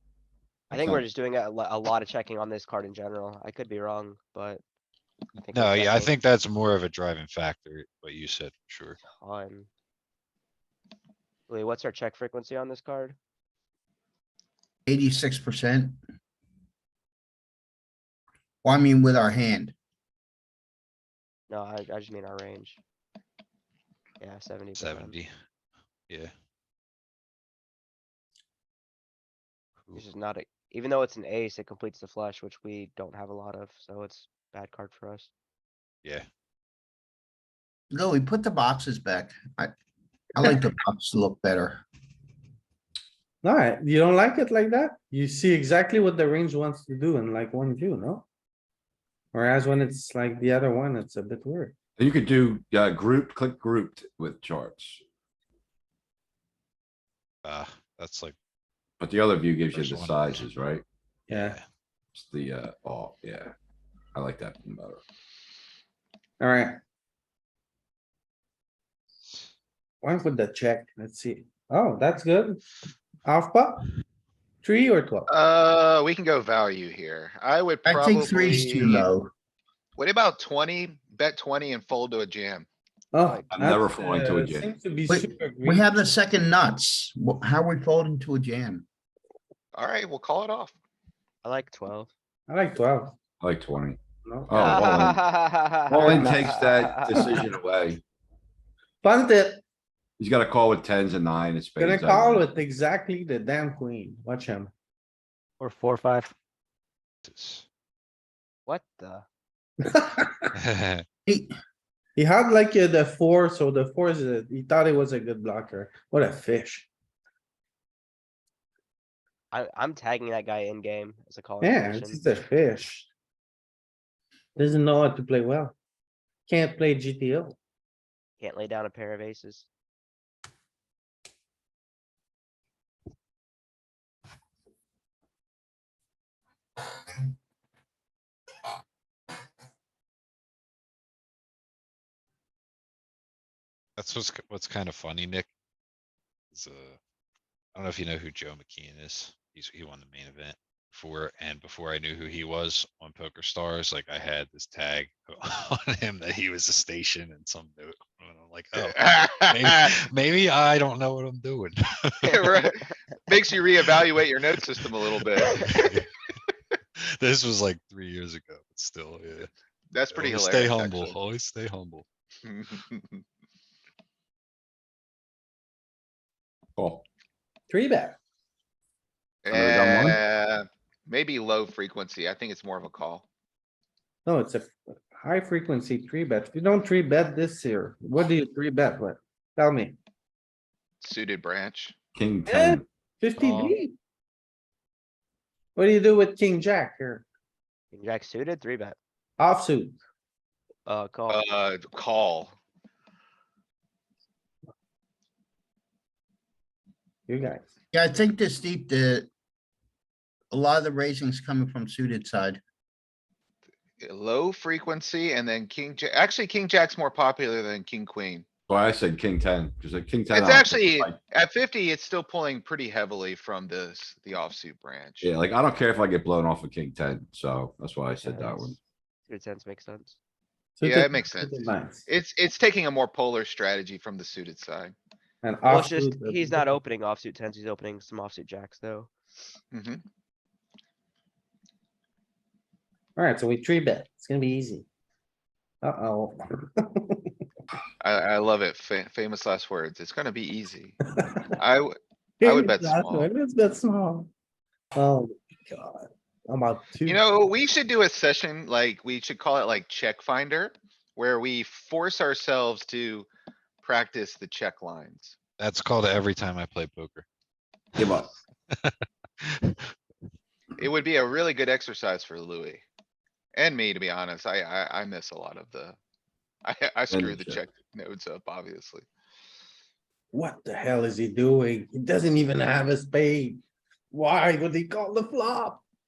I think we're Okay. just doing a lot, a lot of checking on this card in general. I could be wrong, but. I think we're No, yeah, I checking think that's more of a driving factor, what you said, sure. On. Wait, what's our check frequency on this card? Eighty-six percent. Well, I mean, with our hand, No, I, I just mean our range. Yeah, seventy Seventy. Yeah. Ooh, This is not a, even though it's an ace, it completes the flush, which we don't have a lot of, so it's bad card for us. Yeah, no, we put the boxes back. I, I like the box to look better. Alright, you don't like it like that? You see exactly what the range wants to do in like one view, no? Whereas when it's like the other one, it's a bit weird. You could do, uh, group, click grouped with charts, uh, that's like, but the other view gives you First the one. sizes, right? Yeah, It's the, uh, oh, yeah. I like that one better. alright. Went with the check, let's see. Oh, that's good. Half pot? Three or twelve? Uh, we can go value here. I would I probably. think three's too low. What about twenty? Bet twenty and fold to a jam. Oh. I'm never that's, falling to a uh, jam. Seems to be Wait, super We green. have the second nuts. Wh- How are we folding to a jam? Alright, we'll call it off. I like twelve. I like twelve, I like twenty. no? Oh, all in. All in takes that decision away. Punt it, He's got a call with tens and nine and spades. gonna I call wouldn't- with exactly the damn queen, watch him. Or four, five. this. What the? He, He had like uh, the four, so the four is, a- he thought it was a good blocker. What a fish. I, I'm tagging that guy in game as a call. Yeah, it's just a fish. Doesn't know how to play well. Can't play GTO. Can't lay down a pair of aces. That's what's, k- what's kind of funny, Nick. Is, uh, I don't know if you know who Joe McKeon is. He's, he won the main event for, and before I knew who he was on Poker Stars, like I had this tag on him that he was a station and some note. And I'm like, oh, maybe, maybe I don't know what I'm doing. Right. Makes you reevaluate your note system a little bit. This was like three years ago, but still, yeah. That's pretty Always hilarious. Stay humble, actually. always stay humble. Call. Three bet. Another dumb one? Uh, maybe low frequency. I think it's more of a call. No, it's a high frequency three bet. If you don't three bet this year, what do you three bet with? Tell me. Suited branch. King Eh? ten. Fifty Um, Oh. B? What do you do with king jack here? King Jack suited, three bet, Offsuit. uh, call. Uh, call. You guys, yeah, I think this deep, the. A lot of the raising's coming from suited side. Low frequency and then king, ja- actually, king jack's more popular than king, queen. Why I said king ten, because a king ten. It's option, actually, like- at fifty, it's still pulling pretty heavily from this, the offsuit branch. Yeah, like I don't care if I get blown off a king ten, so that's why I said that one. Good sense, makes sense. suited- Yeah, it makes sense. suited lines, It's, it's taking a more polar strategy from the suited side. and Well, it's just, offsuit, uh, he's not opening offsuit tens, he's opening some offsuit jacks though. Mhm. Alright, so we three bet. It's gonna be easy. Uh-oh. I, I love it. Fa- Famous last words. It's gonna be easy. I, w- I would bet That's small. what- Let's bet small. Oh, my God. I'm about two. you know, we should do a session, like, we should call it like check finder, where we force ourselves to practice the check lines. That's called every time I play poker. Give up. It would be a really good exercise for Louis. And me, to be honest, I, I, I miss a lot of the, I, I screw the check. check nodes up, obviously. What the hell is he doing? He doesn't even have a spade. Why would he call the flop?